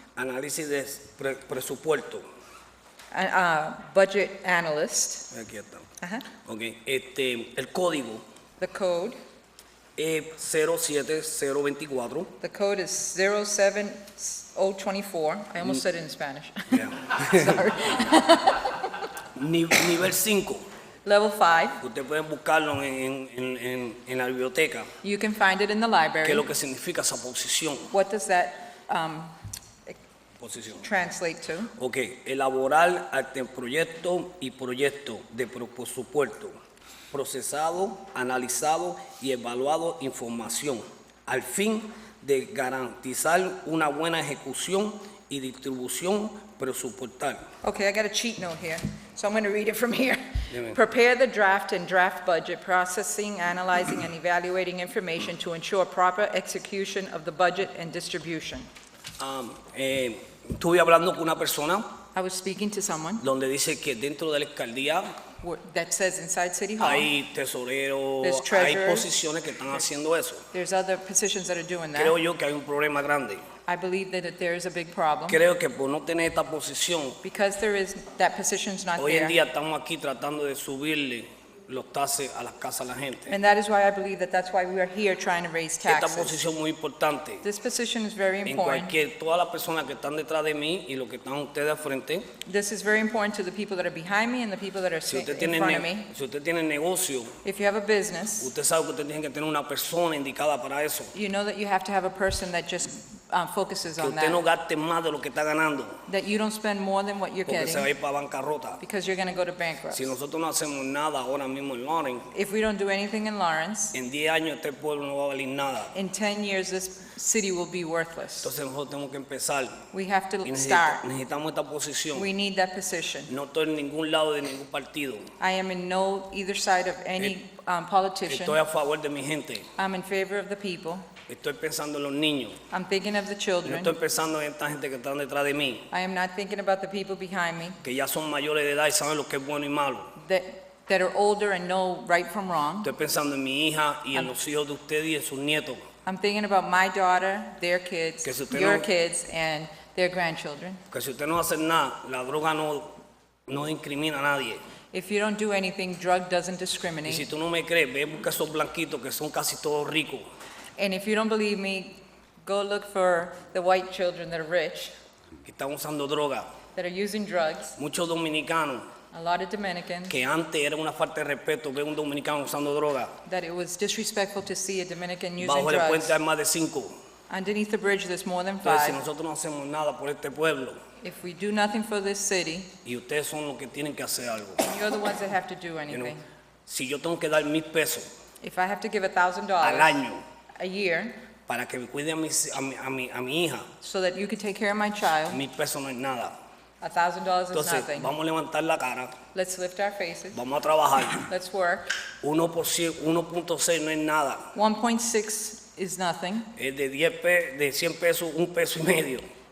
análisis de pre- presupuesto. uh, uh, budget analyst, Aquí está. uh-huh, Ok, Este, el código the code. es 07024. The code is 07024. I Mm. almost said it in Spanish. Yeah. Sorry. Ni- nivel 5. Level 5. Ustedes pueden buscarlo en, en- en- en la biblioteca. You can find it in the ¿Qué es library. lo que significa esa posición? What does that um, posición? translate to? Ok, elaborar anteproyecto y proyecto de pro- presupuesto, procesado, analizado y evaluado información, al fin de garantizar una buena ejecución y distribución presupuestal. Okay, I got a cheat note here, so I'm going to read it from here. Yeah, ma'am. Prepare the draft and draft budget, processing, analyzing, and evaluating information to ensure proper execution of the budget and distribution. Am, eh, estuve hablando con una persona I was speaking to someone donde dice que dentro de la alcaldía wh- that says inside City Hall, hay tesoreros, Ah. There's hay treasurer. posiciones que están haciendo eso. there's other positions that are doing Creo that. yo que hay un problema grande. I believe that it- there is a big problem, Creo que por no tener esta posición because there is, that position's not Hoy en there. día estamos aquí tratando de subirle los tases a las casas a la gente. And that is why I believe that that's why we are here trying to raise Esta taxes. posición muy importante. This position is very En important. cualquier, todas las personas que están detrás de mí y los que están ustedes al frente, This is very important to the people that are behind me and the people that are si- si usted, in tiene, front of ne- me. si usted tiene negocio, If you have a business, usted sabe que usted tiene que tener una persona indicada para eso. you know that you have to have a person that just uh, focuses Que on usted no that, gaste más de lo que está ganando, that you don't spend more than what you're porque se va a getting, ir para bancarrota. because you're going to go to bankrupt. Si nosotros no hacemos nada ahora mismo en Loren, If we don't do anything in Lawrence, en 10 años este pueblo no va a valer nada. in 10 years, this city will be worthless. Entonces nosotros tenemos que empezar. We have Y to necesit- start. necesitamos esta posición. We need that position. No estoy en ningún lado de ningún partido. I am in no either side of any um, politician. Eh, Estoy a favor de mi gente. I'm in favor of the people. Estoy pensando en los niños. I'm thinking of the No children. estoy pensando en esta gente que están detrás de mí, I am not thinking about the people behind me que ya son mayores de edad y saben lo que es bueno y malo. that, that are older and know right from wrong. Estoy pensando en mi hija y en los hijos de ustedes y en sus nietos. I'm thinking about my daughter, their kids, Que si usted your no- kids, and their grandchildren. Que si usted no hace nada, la droga no, no incrimina a nadie. If you don't do anything, drug doesn't Y si discriminate. tú no me crees, ve busca esos blanquitos que son casi todos ricos. And if you don't believe me, go look for the white children that are rich, que están usando droga. that are using drugs, Muchos dominicanos, a lot of Dominicans, que antes era una falta de respeto ver un dominicano usando droga. that it was disrespectful to see a Dominican using Bajo el puente drugs. hay más de cinco. Underneath the bridge, there's more than Entonces, si five. nosotros no hacemos nada por este pueblo, If we do nothing for this city, y ustedes son los que tienen que hacer algo. you're the ones that have to do you know. anything. Si yo tengo que dar mil pesos If I have to give a thousand al dollars año a year para que me cuide a, mis- a mi, a mi- a mi hija, so that you can take care of my child, mil pesos no es nada. a thousand dollars is Entonces, nothing. vamos a levantar la cara, Let's lift our faces. vamos a trabajar. Let's work. 1%, 1.6 no es nada. 1.6 is nothing. Es de, 10 pe- de 100 pesos, un peso y medio.